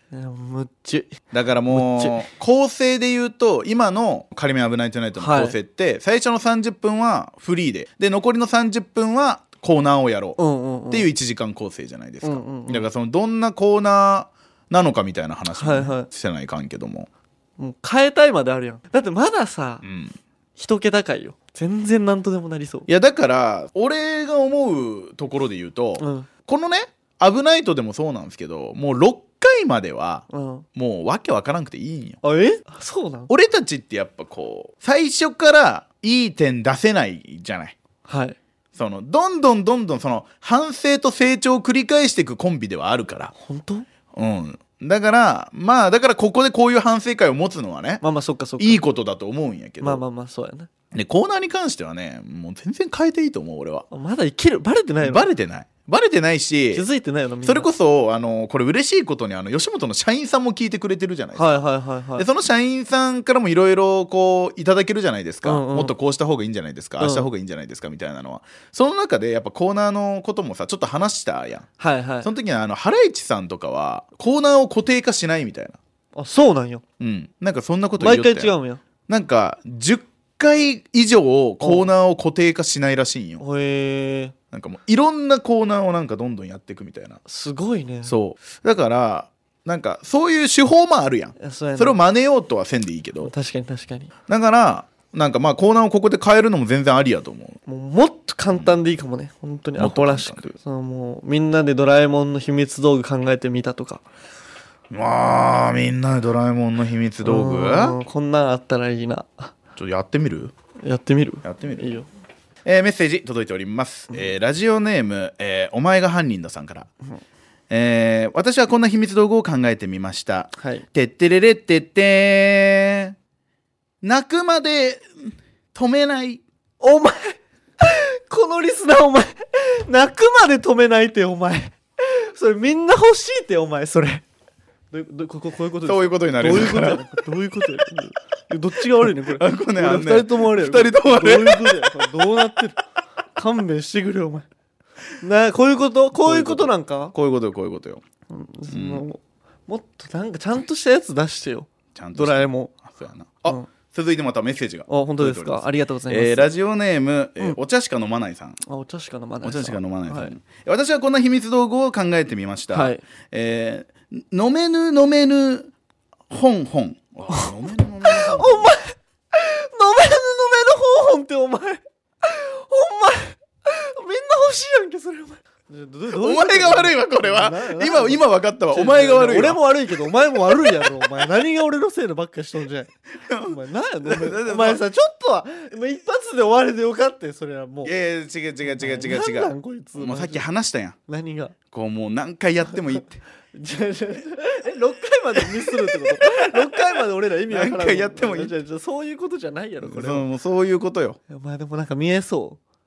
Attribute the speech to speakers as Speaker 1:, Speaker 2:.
Speaker 1: ー、いやむっちい
Speaker 2: だからも
Speaker 1: むっち
Speaker 2: う構成で言うと今の「仮面危ないトゥナイト」の構成って、最初の30分はフリーでで残りの30分はコーナーをやろう
Speaker 1: うんうん、うん、
Speaker 2: っていう1時間構成じゃないですか、
Speaker 1: うんうんうん
Speaker 2: だからそのどんなコーナーなのかみたいな話もね、
Speaker 1: はいはい
Speaker 2: してないかんけども、
Speaker 1: もう変えたいまであるやんだってまださ
Speaker 2: うん、
Speaker 1: 一桁かいよ全然なんとでもなりそう
Speaker 2: いやだから俺が思うところで言うと、
Speaker 1: うん
Speaker 2: このね「危ないと」でもそうなんですけどもう6回までは
Speaker 1: うん
Speaker 2: もうわけわからなくていいんよ
Speaker 1: あえあそうなん
Speaker 2: 俺たちってやっぱこう最初からいい点出せないじゃない
Speaker 1: はい
Speaker 2: そのどんどんどんどんその反省と成長を繰り返していくコンビではあるから
Speaker 1: 本当
Speaker 2: うんだからまあだからここでこういう反省会を持つのはね
Speaker 1: まあまあそっかそっか
Speaker 2: いいことだと思うんやけど、
Speaker 1: まあまあまあそうやね
Speaker 2: でコーナーに関してはねもう全然変えていいと思う俺は
Speaker 1: あまだいけるバレてないの
Speaker 2: バレてないバレてないし
Speaker 1: 気づいてないよなみんな
Speaker 2: それこそあのこれ嬉しいことにあの吉本の社員さんも聞いてくれてるじゃないですか、
Speaker 1: はいはいはいはい
Speaker 2: でその社員さんからもいろいろこういただけるじゃないですか、
Speaker 1: うんうん
Speaker 2: もっとこうした方がいいんじゃないですか、
Speaker 1: うん
Speaker 2: ああした方がいいんじゃないですかみたいなのはその中でやっぱコーナーのこともさちょっと話したやん
Speaker 1: はいはい
Speaker 2: その時にあのハライチさんとかはコーナーを固定化しないみたいな
Speaker 1: あそうなんよ
Speaker 2: うんなんかそんなこと言
Speaker 1: 毎
Speaker 2: よった
Speaker 1: 回
Speaker 2: よ
Speaker 1: 違うんや
Speaker 2: なんか10回以上コーナーを固定化しないらしいんよ
Speaker 1: へえ
Speaker 2: なんかもういろんなコーナーをなんかどんどんやっていくみたいな
Speaker 1: すごいねう
Speaker 2: そうだからなんかそういう手法もあるやん
Speaker 1: そうやね
Speaker 2: それを真似ようとはせんでいいけど
Speaker 1: 確かに確かに
Speaker 2: だからなんかまあコーナーをここで変えるのも全然ありやと思う
Speaker 1: もうもっと簡単でいいかもね本当に
Speaker 2: も
Speaker 1: ア
Speaker 2: っと
Speaker 1: ホ
Speaker 2: 簡単
Speaker 1: らしくそのもうみんなでドラえもんの秘密道具考えてみたとか
Speaker 2: まあみんなでドラえもんの秘密道具
Speaker 1: うんこんなんあったらいいな
Speaker 2: ちょっとやってみる
Speaker 1: やってみる
Speaker 2: やってみる
Speaker 1: いいよ
Speaker 2: えーメッセージ届いております、えーラジオネーム、えーお前が犯人ださんから、えー私はこんな秘密道具を考えてみました
Speaker 1: はい
Speaker 2: てってれれってってー泣くまで止めない
Speaker 1: お前このリスナーお前泣くまで止めないってお前それみんな欲しいってお前それどういうどうこここういうことです
Speaker 2: そういうことになる
Speaker 1: どういうことやねんどういうことやねんどっちが悪いねんこれ
Speaker 2: あこれねあのね
Speaker 1: 二人とも悪いやろ
Speaker 2: 二人とも悪い
Speaker 1: どういうことやこれどうなってる勘弁してくれよお前なこういうことこういうことなんか
Speaker 2: こういうことよこういうことよ
Speaker 1: そのもっとなんかちゃんとしたやつ出してよ
Speaker 2: ちゃんと
Speaker 1: ド
Speaker 2: した
Speaker 1: ラえもん
Speaker 2: あそうやなあ、
Speaker 1: うん
Speaker 2: 続いてまたメッセージが
Speaker 1: あ本当です
Speaker 2: 届いておりま
Speaker 1: かありがとうございます、
Speaker 2: えーラジオネーム、えーお茶しか飲まないさん
Speaker 1: あお茶しか飲まない
Speaker 2: お茶しか飲まないさん、
Speaker 1: はい
Speaker 2: 私はこんな秘密道具を考えてみました、
Speaker 1: はい
Speaker 2: えー飲めぬ飲めぬ本本あ飲め
Speaker 1: お前飲めぬ飲
Speaker 2: ぬ飲めぬ
Speaker 1: めぬ本本ってお前お前みんな欲しいやんけそれお前
Speaker 2: お前が悪いわこれは
Speaker 1: な
Speaker 2: 今
Speaker 1: な
Speaker 2: 今分かったわお前が悪いわ
Speaker 1: 俺も悪いけどお前も悪いやろお前何が俺のせいのばっかしとんじゃ んお前なんやねんお前お前さちょっとはもう一発で終わりでよかったよそれはもう
Speaker 2: いやいや違う違う違う違う違
Speaker 1: 何なん
Speaker 2: う
Speaker 1: こいつ
Speaker 2: もうさっき話したやん
Speaker 1: 何が
Speaker 2: こうもう何回やってもいいって
Speaker 1: じゃあじゃあえ6回までミスるってこと 6回まで俺ら意味わからん
Speaker 2: 何回やってもいい
Speaker 1: じゃあじゃあそういうことじゃないやろ これ
Speaker 2: そう
Speaker 1: は
Speaker 2: もうそういうことよ
Speaker 1: お前でもなんか見えそう